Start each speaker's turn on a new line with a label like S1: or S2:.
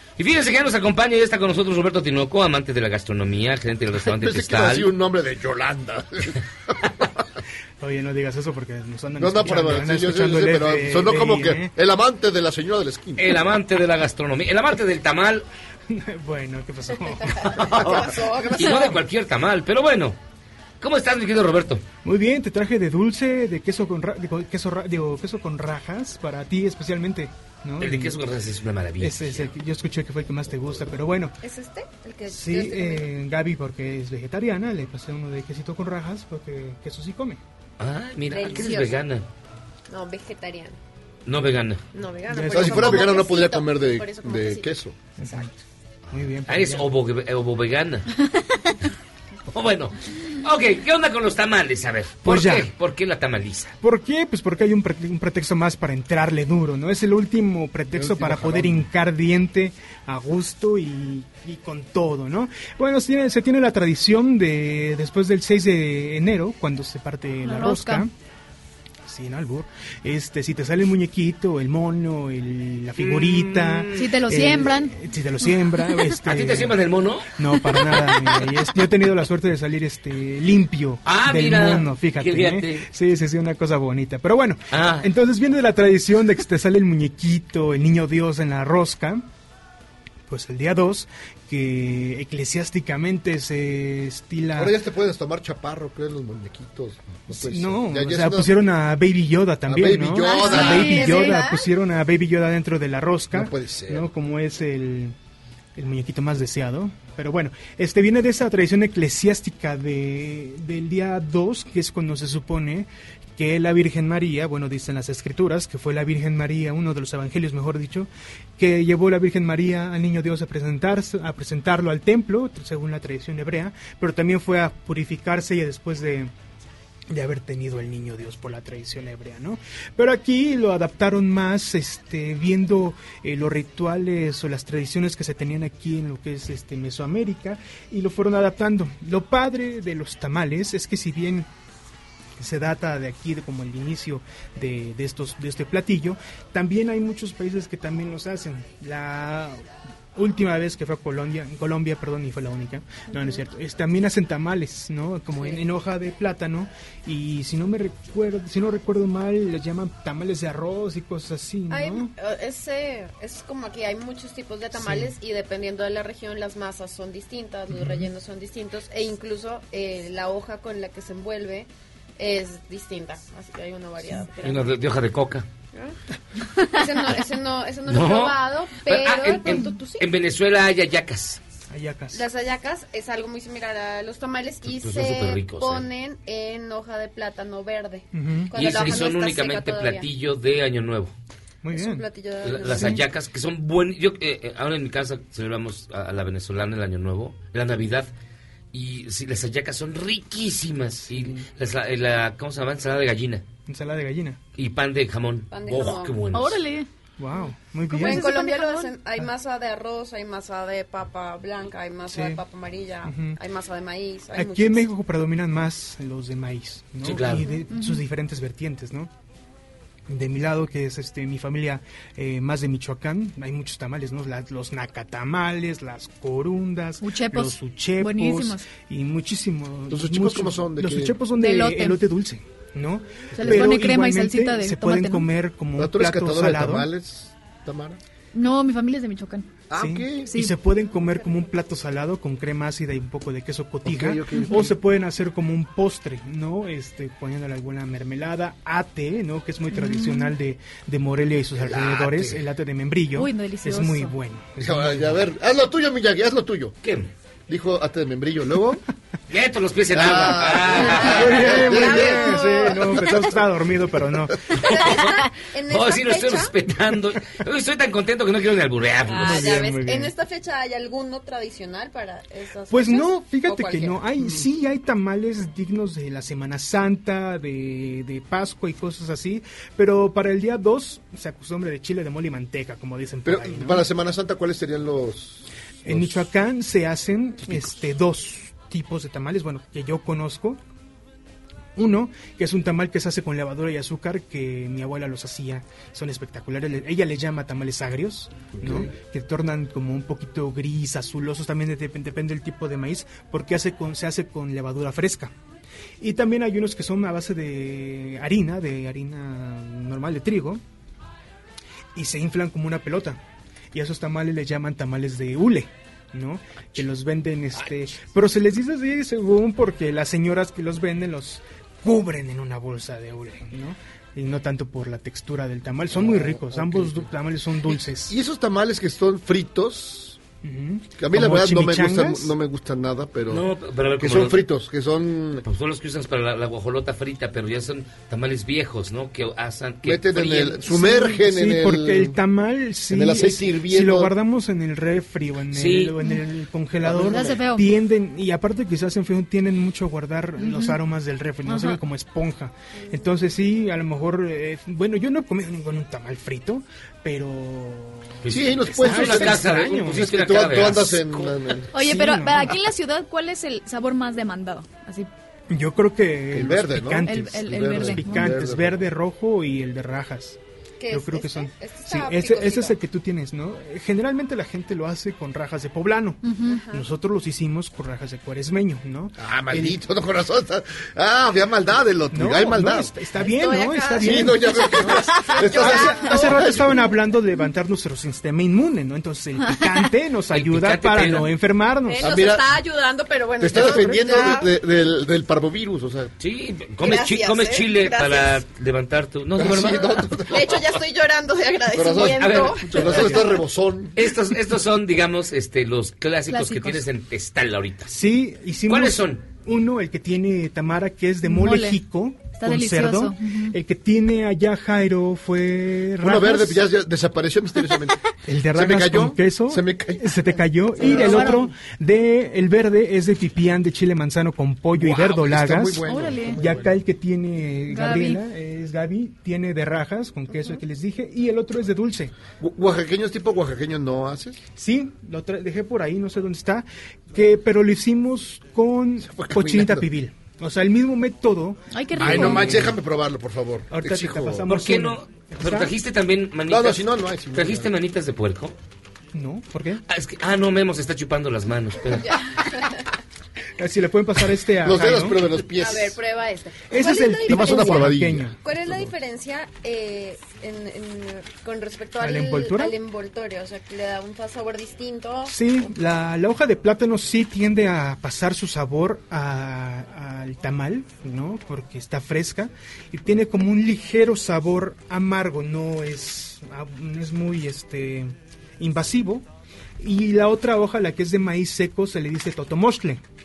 S1: Y fíjense que ya nos acompaña y está con nosotros Roberto Tinoco, amante de la gastronomía, gerente del restaurante
S2: Pensé que
S1: Cristal.
S2: decir un nombre de Yolanda.
S3: Oye, no digas eso porque nos andan
S2: No, no,
S3: escuchando,
S2: pero,
S3: andan
S2: sí, yo
S3: escuchando
S2: yo pero
S3: FBI,
S2: sonó como que
S3: ¿eh?
S2: el amante de la señora de la esquina.
S1: El amante de la gastronomía, el amante del tamal.
S3: bueno, ¿qué pasó?
S1: Y no de cualquier tamal, pero bueno. ¿Cómo estás, mi querido Roberto?
S3: Muy bien, te traje de dulce, de queso con ra- digo, queso, ra- digo, queso con rajas para ti especialmente, ¿no?
S1: El de queso con rajas es una maravilla.
S3: Ese es el que yo escuché que fue el que más te gusta, pero bueno.
S4: ¿Es este? El que
S3: Sí, eh, Gaby porque es vegetariana, le pasé uno de quesito con rajas porque queso sí come.
S1: Ah, mira, ¿qué eres vegana?
S4: No, vegetariano.
S1: No vegana.
S4: No, vegana.
S2: O sea, si fuera
S4: como
S2: vegano no podría comer de, de queso.
S4: Exacto.
S3: Muy bien.
S1: Ah, es ovo, ovo vegana. Oh, bueno, ok, ¿qué onda con los tamales? A ver, ¿por
S3: Pues ya.
S1: qué? ¿Por qué la tamaliza?
S3: ¿Por qué? Pues porque hay un, pre- un pretexto más para entrarle duro, ¿no? Es el último pretexto
S2: El último
S3: para poder hincar diente a gusto y, y con todo, ¿no? Bueno, se tiene, se tiene la tradición de después del 6 de enero, cuando se parte la,
S5: La
S3: rosca.
S5: rosca.
S3: Sin albur. Este, si te sale el muñequito, el mono, el- la figurita.
S5: Si te lo
S3: el-
S5: siembran.
S3: Si te lo siembra. este,
S1: ¿A ti te siembran el mono?
S3: no, para nada. mira, y es- yo he tenido la suerte de salir este limpio
S1: Ah,
S3: del
S1: mira,
S3: mundo, fíjate.
S1: fíjate.
S3: ¿eh? Sí, sí, sí, una cosa bonita. Pero bueno,
S1: Ah.
S3: entonces viene de la tradición de que te sale el muñequito, el niño Dios en la rosca. Pues el día 2, que eclesiásticamente se estila...
S2: Ahora ya te puedes tomar chaparro, creo, los muñequitos. No.
S3: No,
S2: Ya- ya
S3: o sea,
S2: una-
S3: pusieron a Baby Yoda también,
S2: Baby
S3: ¿no?
S2: Yoda.
S3: A Baby
S4: Ah,
S3: Yoda,
S4: ¿verdad?
S3: pusieron a Baby Yoda dentro de la rosca.
S2: No puede ser.
S3: ¿no? Como es el, el muñequito más deseado. Pero bueno, este viene de esa tradición eclesiástica de, del día 2, que es cuando se supone que la Virgen María, bueno, dicen las escrituras, que fue la Virgen María, uno de los evangelios, mejor dicho, que llevó la Virgen María al niño Dios a presentarse, a presentarlo al templo, según la tradición hebrea, pero también fue a purificarse y después de de haber tenido el niño Dios por la tradición hebrea, ¿no? Pero aquí lo adaptaron más, este, viendo eh, los rituales o las tradiciones que se tenían aquí en lo que es este Mesoamérica y lo fueron adaptando. Lo padre de los tamales es que si bien se data de aquí de como el inicio de, de estos de este platillo también hay muchos países que también los hacen la última vez que fue a Colombia, en Colombia, perdón, y fue la única. No, no es cierto. Es, también hacen tamales, ¿no? Como en, en hoja de plátano y si no me recuerdo, si no recuerdo mal, les llaman tamales de arroz y cosas así, ¿no?
S4: Hay, eh, ese, es como aquí hay muchos tipos de tamales y dependiendo de la región las masas son distintas, los rellenos son distintos e incluso eh, la hoja con la que se envuelve es distinta, así que hay una variedad.
S1: Y una de, de hoja de coca.
S4: Ese no, ese no, ese no lo he probado, pero
S1: Ah,
S4: de
S1: en,
S4: pronto
S1: en-
S4: tú sí.
S1: en Venezuela hay ayacas.
S3: Ayacas.
S4: Las hallacas es algo muy similar a los tamales y
S1: Pues
S4: se
S1: ¿eh?
S4: ponen en hoja de plátano verde.
S1: Y, es- son únicamente platillo de Año Nuevo.
S3: Muy
S4: Es un platillo de
S1: La-
S4: Año
S1: las hallacas que son buenas. Yo eh, eh, ahora en mi casa celebramos a, a la venezolana el Año Nuevo, la Navidad. Y sí, las hallacas son riquísimas. Y la, la- ¿cómo se llama? Ensalada de gallina.
S3: Ensalada de gallina.
S1: Y pan de jamón.
S4: Pan de
S1: ¡Oh,
S4: jamón.
S1: qué bueno!
S5: Órale.
S3: Wow, muy
S4: Como
S3: bien.
S4: en Colombia lo hacen, hay masa de arroz, hay masa de papa blanca, hay masa
S3: Sí.
S4: de papa amarilla, hay masa de maíz. Hay
S3: Aquí
S4: muchas.
S3: en México predominan más los de maíz, ¿no?
S1: Sí, claro.
S3: Y de sus diferentes vertientes, ¿no? De mi lado, que es este mi familia eh, más de Michoacán, hay muchos tamales, ¿no? La- los nacatamales, las corundas,
S5: Uchepos.
S3: los uchepos
S5: Buenísimos.
S3: y muchísimos.
S2: ¿Los uchepos cómo son? ¿De
S3: los
S2: qué?
S3: uchepos son
S5: De
S3: de,
S5: elote.
S3: elote. dulce, ¿no?
S5: Se les pone crema y salsita de
S3: se
S5: tomate,
S3: pueden comer como un
S2: ¿Tú eres
S3: plato
S2: catadora de
S3: salado.
S2: tamales, Tamara?
S5: No, mi familia es de Michoacán.
S2: Ah,
S3: Sí. Y se pueden comer como un plato salado con crema ácida y un poco de queso cotija. O se pueden hacer como un postre, ¿no? Este, poniéndole alguna mermelada, ate, ¿no? Que es muy tradicional de, de Morelia y sus
S2: El
S3: alrededores.
S2: ate.
S3: El ate de membrillo.
S5: Uy, delicioso.
S3: Es muy bueno. Es muy
S2: "Ay, a ver, haz lo tuyo, Miyagi, haz lo tuyo.
S1: ¿Qué?
S2: Dijo ate de membrillo. Luego.
S1: Meto los pies en
S2: Ah.
S1: agua. Ah.
S3: Muy bien, muy bien. Sí, no, pensamos que estaba dormido, pero no.
S4: En
S1: Oh, sí, lo estoy
S4: fecha,
S1: respetando. Hoy estoy tan contento que no quiero ni alburearlo.
S4: Ah,
S3: Muy
S4: ya
S3: bien,
S4: ves.
S3: muy bien.
S4: En esta fecha hay alguno tradicional para estas
S3: Pues
S4: fechas?
S3: no,
S4: ¿O
S3: fíjate que no. Hay, sí hay tamales dignos de la Semana Santa, de, de Pascua y cosas así, pero para el día 2 se acostumbra de chile de mole y manteca, como dicen por
S2: Pero
S3: ahí, ¿no?
S2: para Semana Santa, ¿cuáles serían los.
S3: En Michoacán se hacen este dos tipos de tamales, bueno, que yo conozco. Uno, que es un tamal que se hace con levadura y azúcar, que mi abuela los hacía, son espectaculares. Ella les llama tamales agrios, ¿no? Que tornan como un poquito gris, azulosos, también dep- depende del tipo de maíz, porque hace con, se hace con levadura fresca. Y también hay unos que son a base de harina, de harina normal de trigo, y se inflan como una pelota. Y a esos tamales les llaman tamales de hule, ¿no? Que los venden, este... Pero se les dice así según porque las señoras que los venden los cubren en una bolsa de hule, ¿no? Y no tanto por la textura del tamal. Son muy ricos, ambos tamales son dulces.
S2: Y esos tamales que son fritos. A mí la verdad no me, gustan, no me gustan nada, pero.
S1: No, pero a ver,
S2: que son
S1: los-
S2: fritos, que son.
S1: Pues son los que usas para la, la guajolota frita, pero ya son tamales viejos, ¿no? Que hacen... Que
S2: Meten en el- sumergen
S3: Sí,
S2: en el.
S3: porque el tamal, sí,
S2: en el aceite
S3: es-
S2: hirviendo.
S3: si lo guardamos en el refri o en,
S1: Sí.
S3: el, o en el congelador, tienden, y aparte que se hacen feo, tienden mucho a guardar los aromas del refri, no se
S5: Ajá.
S3: ven como esponja. Entonces sí, a lo mejor, eh, bueno, yo no he comido ningún tamal frito, pero...
S1: Pues
S2: Sí, ahí nos puedes
S1: en la
S2: hacer
S1: casa,
S3: extraño.
S1: Pusiste una
S2: tú,
S1: cara de
S2: tú andas en.
S1: asco.
S2: en-
S5: Oye,
S3: Sí,
S5: pero
S3: no.
S5: aquí en la ciudad, ¿cuál es el sabor más demandado? Así,
S3: Yo creo que
S2: El
S3: los
S2: verde, ¿no?
S3: picantes,
S5: El- el- el
S3: los picantes,
S2: Verde.
S3: verde, rojo y el de rajas.
S4: ¿Qué
S3: Yo
S4: es
S3: creo que
S4: este?
S3: son.
S4: Este
S3: Sí, ese, ese es el que tú tienes, ¿no? Eh, Generalmente la gente lo hace con rajas de poblano. Nosotros los hicimos con rajas de cuaresmeño, ¿no?
S2: Ah, maldito, no, corazón. está- Ah, había maldad en lo
S3: El-
S2: tuyo.
S3: no,
S2: hay maldad.
S3: no, está, está bien,
S4: Estoy
S3: ¿no?
S4: acá.
S3: Está
S2: Sí,
S3: bien.
S2: no, ya veo que estás
S3: Hace, hace rato estaban hablando de levantar nuestro sistema inmune, ¿no? Entonces el picante nos ayuda
S1: picante
S3: para no enfermarnos.
S4: Él
S2: Ah,
S4: nos
S2: mira,
S4: está ayudando, pero bueno.
S2: Te está defendiendo
S4: ya-
S2: de- de- del, del parvovirus, o sea.
S1: Sí, comes, chi-
S4: Gracias,
S1: comes
S4: ¿eh?
S1: chile
S4: Gracias.
S1: para levantar tu... No,
S2: Ah, sí,
S1: no,
S2: no.
S1: no,
S4: De hecho, ya estoy llorando de agradecimiento.
S1: a ver,
S2: corazón está rebosón.
S1: Estos, estos son, digamos, este, los clásicos, que tienes en Testal ahorita.
S3: Sí, hicimos.
S1: ¿Cuáles son?
S3: Uno, el que tiene Tamara, que es de mole,
S5: Mole.
S3: jico,
S5: Está
S3: con
S5: delicioso.
S3: cerdo. El que tiene allá Jairo fue.
S2: Uno
S3: rajas.
S2: verde ya, ya desapareció misteriosamente.
S3: El de
S2: Se
S3: rajas
S2: me cayó.
S3: con queso.
S2: Se me cayó.
S3: Se te cayó. Y el otro, de el verde, es de pipián de chile manzano con pollo y verdolagas.
S2: muy bueno,
S5: Órale.
S2: está muy
S3: Y acá
S2: bueno.
S3: el que tiene
S5: Gaby.
S3: Gabriela, es Gaby, tiene de rajas con queso, el que les dije. Y el otro es de dulce.
S2: ¿Oaxaqueños tipo oaxaqueño no haces?
S3: Sí, lo dejé por ahí, no sé dónde está. que Pero lo hicimos con cochinita pibil. O sea, el mismo método.
S5: Ay, qué rico.
S2: Ay, no manches, déjame probarlo, por favor.
S3: Ahorita te pasamos
S1: ¿Por qué no? Pero trajiste también manitas.
S2: No, no, si no, no hay, si
S1: ¿Trajiste
S2: no
S1: manitas de puerco?
S3: No, ¿por qué?
S1: Ah, es que, ah, no, Memo se está chupando las manos. espera.
S3: Si le pueden pasar este a
S2: Los dedos, pero de los pies.
S4: A ver, prueba este.
S3: Ese
S4: ¿Cuál
S3: es el tipo
S2: una probadilla.
S3: pequeño.
S4: ¿Cuál es la diferencia eh, en, en- con respecto
S3: ¿A
S4: al,
S3: la envoltura?
S4: al envoltorio? O sea, que le da un sabor distinto.
S3: Sí, la, la hoja de plátano sí tiende a pasar su sabor a- al tamal, ¿no? Porque está fresca y tiene como un ligero sabor amargo, no es, no es muy este invasivo. Y la otra hoja, la que es de maíz seco, se le dice totomostle.